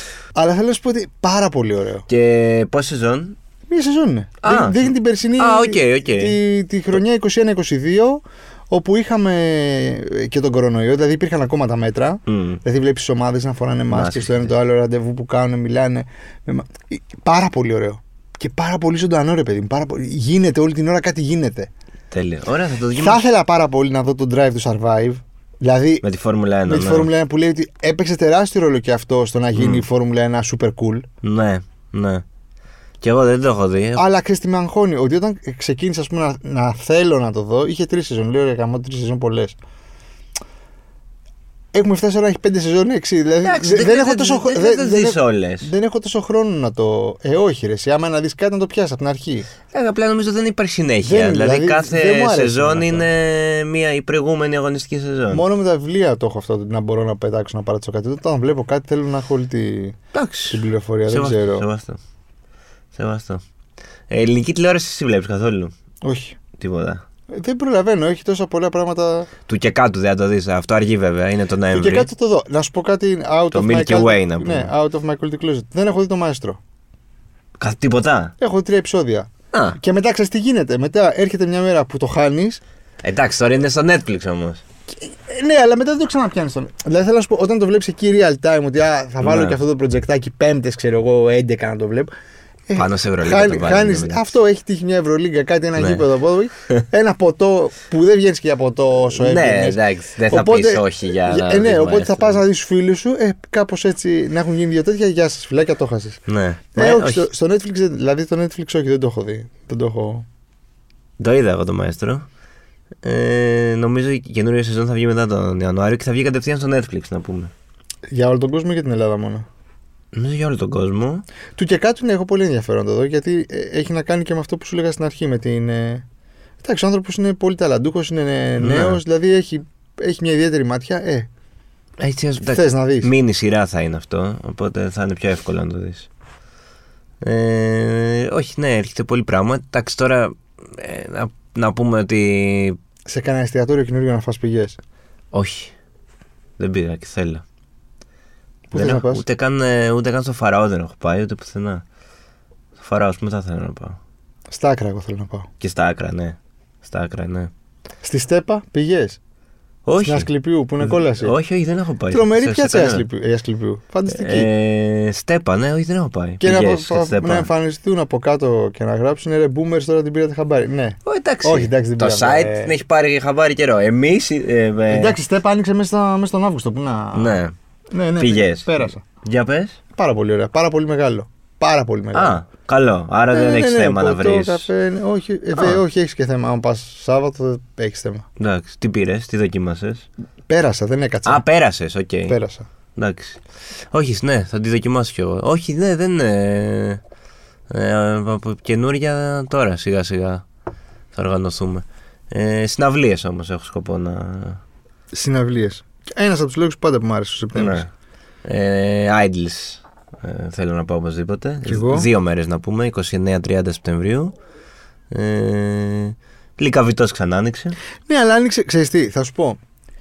Αλλά θέλω να σου πω ότι πάρα πολύ ωραίο. και πόση σεζόν. Μία σεζόν είναι. Α. Δείχνει- Δείχνει την περσινή. Α, οκ, οκ. Τη, τη χρονιά 21-22, όπου είχαμε και τον κορονοϊό, δηλαδή υπήρχαν ακόμα τα μέτρα. Μμ. Δηλαδή βλέπει τι ομάδε να φοράνε μάσκες Μάσκες, στο ένα το άλλο ραντεβού που κάνουν, μιλάνε. με μα- Ε, Πάρα πολύ ωραίο. Και πάρα πολύ ζωντανό, ρε παιδί μου. Πάρα πολύ... Γίνεται όλη την ώρα κάτι γίνεται. Τέλεια. Ωραία, θα το Θα δοκιμάσω. ήθελα πάρα πολύ να δω τον drive του survive. Δηλαδή Με τη Φόρμουλα 1. με τη ναι. Φόρμουλα 1 που λέει ότι έπαιξε τεράστιο ρόλο και αυτό στο να γίνει η Φόρμουλα 1 super cool. Ναι, ναι. Και εγώ δεν το έχω δει. Αλλά ξέρει τι με αγχώνει, ότι όταν ξεκίνησα ας πούμε, να, να θέλω να το δω, είχε τρει σεζόν. Λέω ρε γαμώ, τρει σεζόν πολλέ. Έχουμε φτάσει τώρα, έχει πέντε σεζόν, έξι. Δηλαδή Εντάξει, δε- δεν δεν, θα έχω τις- τόσο, χρο- δεν θα δεν- τις δεν δεις έχω- όλες. δεν έχω τόσο χρόνο να το. Ε, όχι, ρε. εσύ, Άμα να δει κάτι να το πιάσει από την αρχή. Ε, απλά νομίζω δεν υπάρχει συνέχεια. Δεν- δηλαδή, δηλαδή, δεν μου κάθε αρέσει σεζόν αυτό. είναι μία, η προηγούμενη αγωνιστική σεζόν. Μόνο με τα βιβλία το έχω αυτό, ότι να μπορώ να πετάξω να παρατσω κάτι. Όταν βλέπω κάτι, θέλω να έχω όλη τη- την Εντάξει. πληροφορία. δεν Σεβαστό, ξέρω. Σεβαστό. Σεβαστό. Ε, ελληνική τηλεόραση εσύ βλέπει καθόλου. Όχι. Τίποτα. Ε, Δεν προλαβαίνω, έχει τόσα πολλά πράγματα. Του και κάτω δεν θα το δει. Αυτό αργεί βέβαια, είναι το Και, Νοέμβρη. και κάτι το δω. Να σου πω κάτι out Το of Milky my culture- Way, Ναι, να πούμε. out of my culture closet. Δεν έχω δει το μαέστρο. Κα- Τίποτα. Έχω τρία επεισόδια. Α, Και μετά ξέρει τι γίνεται. Μετά έρχεται μια μέρα που το χάνει. εντάξει, τώρα είναι στο Netflix όμω. Ναι, αλλά μετά δεν το ξαναπιάνει. Τον... Δηλαδή θέλω να σου πω, όταν το βλέπει εκεί real time, ότι α, θα βάλω Ναι. και αυτό το προτζεκτάκι πέμπτε, ξέρω εγώ, 11 να το βλέπω. Ε, Πάνω σε Ευρωλίγκα χάνει- το βάζεις, χάνεις- ναι, ναι. αυτό έχει τύχει μια Ευρωλίγκα, κάτι, ένα Ναι. γήπεδο από εδώ, Ένα ποτό που δεν βγαίνει και για ποτό όσο Ναι, έβγαινες. εντάξει, δεν θα ε, Οπότε- πει όχι για. να ε, ναι, δεις οπότε θα Maestro. πα να δει του φίλου σου, ε, κάπω έτσι να έχουν γίνει δύο τέτοια. Γεια σα, φυλάκια, το χάσει. Ναι, Ε, Ναι, όχι, όχι. Στο, στο Netflix, δεν- δηλαδή το Netflix όχι, δεν το έχω δει. Δεν το έχω. Το είδα εγώ το Μαέστρο. Ε, νομίζω η καινούργια σεζόν θα βγει μετά τον Ιανουάριο και θα βγει κατευθείαν στο Netflix να πούμε. Για όλο τον κόσμο ή για την Ελλάδα μόνο. Νομίζω για όλο τον κόσμο. Του και κάτω είναι, έχω πολύ ενδιαφέρον να το δω γιατί ε, έχει να κάνει και με αυτό που σου λέγα στην αρχή. Με την. ε, Εντάξει, ο άνθρωπο είναι πολύ ταλαντούχο, είναι Ναι. νέο, δηλαδή έχει, έχει μια ιδιαίτερη μάτια. Ε, Έτσι, ας- θε να δει. Μίνι σειρά θα είναι αυτό, οπότε θα είναι πιο εύκολο να το δεις. Ε, όχι, ναι, έρχεται πολύ πράγμα. Εντάξει, τώρα ε, να, να πούμε ότι Σε κανένα εστιατόριο καινούριο να φας πηγέ. όχι. Δεν πήγα και θέλω. Πού δεν θες να έχω- πας? ούτε, καν, ε, ούτε καν στο φαράω δεν έχω πάει, ούτε πουθενά. Στο φαράω, α πούμε, θα θέλω να πάω. Στα άκρα, εγώ θέλω να πάω. Και στα άκρα, ναι. Στα άκρα, ναι. Στη Στέπα πηγέ. Στην Όχι. Ασκληπιού που είναι κόλαση. Όχι, όχι, δεν έχω πάει. Τρομερή Σε- πιάτσα σε η κανένα. Ασκληπιού- η Ασκληπιού. Φανταστική. Ε, στέπα, ναι, όχι, δεν έχω πάει. και να, ναι, Πηγές απο- στη απο- Στέπα. να εμφανιστούν από κάτω και να γράψουν «Ε, ρε boomers τώρα την πήρατε χαμπάρι. Ναι. Ω, εντάξει. Όχι, εντάξει, δεν Το πειράζει. site Ε. την έχει πάρει χαμπάρι καιρό. Εμεί. Ε, ε, Εντάξει, η Στέπα άνοιξε μέσα, στα- μέσα στον Αύγουστο. Πού να. Ναι, ναι, ναι πηγέ. Πέρασα. Για πε. Πάρα πολύ ωραία. Πάρα πολύ μεγάλο. Πάρα πολύ μεγάλο. Α, καλό. Άρα Ναι, δεν ναι, έχει ναι, ναι, θέμα να ποτό, βρει. καφέ, ναι, όχι, ε, δε, Α. όχι έχει και θέμα. Αν πα Σάββατο, έχει θέμα. Εντάξει, τι πήρε, τι δοκίμασε. Πέρασα, δεν έκατσα. Α, πέρασε, οκ. Πέρασα. Εντάξει. Όχι, ναι, θα τη δοκιμάσω κι εγώ. Όχι, ναι, δεν είναι. Ε, από καινούρια τώρα σιγά σιγά θα οργανωθούμε. Ε, Συναυλίε όμω έχω σκοπό να. Συναυλίε. Ένα από του λόγου πάντα που μου άρεσε ο Σεπτέμβρη. Ναι. Ε, Idles. Ε, θέλω να πάω οπωσδήποτε. Κι εγώ. Δύο μέρε να πούμε, 29-30 Σεπτεμβρίου. Ε, Λυκαβητό ξανά άνοιξε. Ναι, αλλά άνοιξε. Ξέρεις τι, θα σου πω.